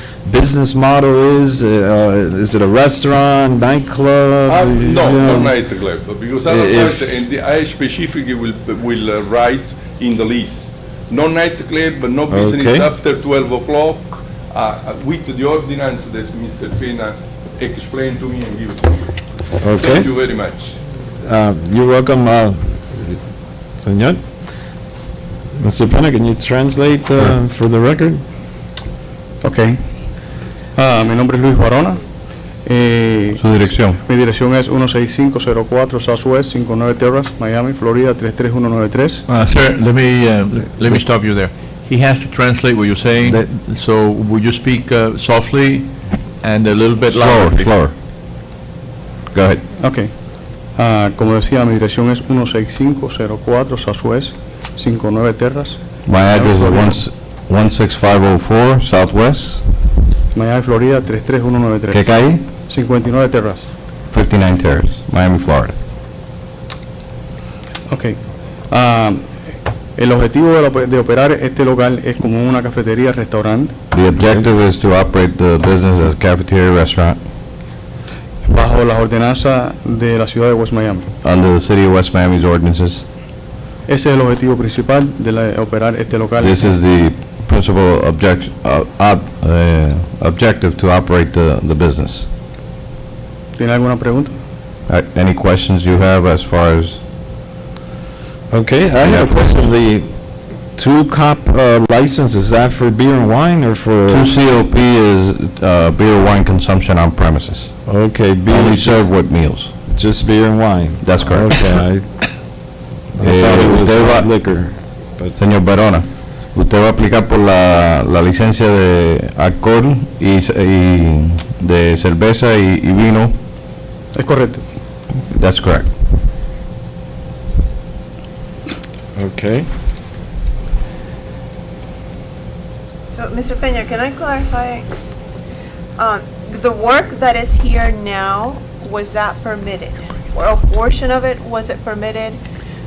business model is. Uh, Is it a restaurant, nightclub? Uh, You No, know, not nightclub, but because otherwise, If- and the- I specifically will, will uh, write in the lease, no nightclub, but no business Okay. after twelve o'clock, uh, with the ordinance that Mr. Pena explained to me and give to you. Okay. Thank you very much. Uh, You're welcome, uh, Senor. Mr. Pena, can you translate uh, for the record? Ok. Ah, mi nombre es Luis Barona. Eh, Su dirección. Mi dirección es 16504 Southwest 59 Terrace, Miami, Florida 33193. Uh, sir, let me, uh, let me stop you there. He has to translate what you're saying, That- so would you speak uh, softly and a little bit louder? Slower, slower. Go ahead. Ok. Ah, como decía, mi dirección es 16504 Southwest 59 Terrace, My address is 16504 Southwest, Miami, Florida 33193. ¿qué calle? 59 Terrace. 59 Terrace, Miami, Florida. Ok. Ah, el objetivo de, la ope- de operar este local es como una cafetería, restaurante, The objective is to operate the business as cafeteria restaurant bajo las ordenanzas de la ciudad de West Miami. under the City of West Miami's ordinances. Ese es el objetivo principal de la- operar este local. This is the principal object, uh, ob- uh, objective to operate the, the business. ¿Tiene alguna pregunta? Uh, Any questions you have as far as, Okay, I have a Yeah. question. The two-cup license, is that for beer and wine or for? 2COP is uh, beer, wine consumption on premises. Okay, beer, Only served with meals. just beer and wine. That's correct. Okay, I I thought it Eh, was usted va- hard liquor. Señor Verona, usted va a aplicar por la, la licencia de alcohol y, ce- y de cerveza y, y vino. Es correcto. That's correct. Okay. So, Mr. Peña, can I clarify? Um, The work that is here now, was that permitted? Or a portion of it, was it permitted?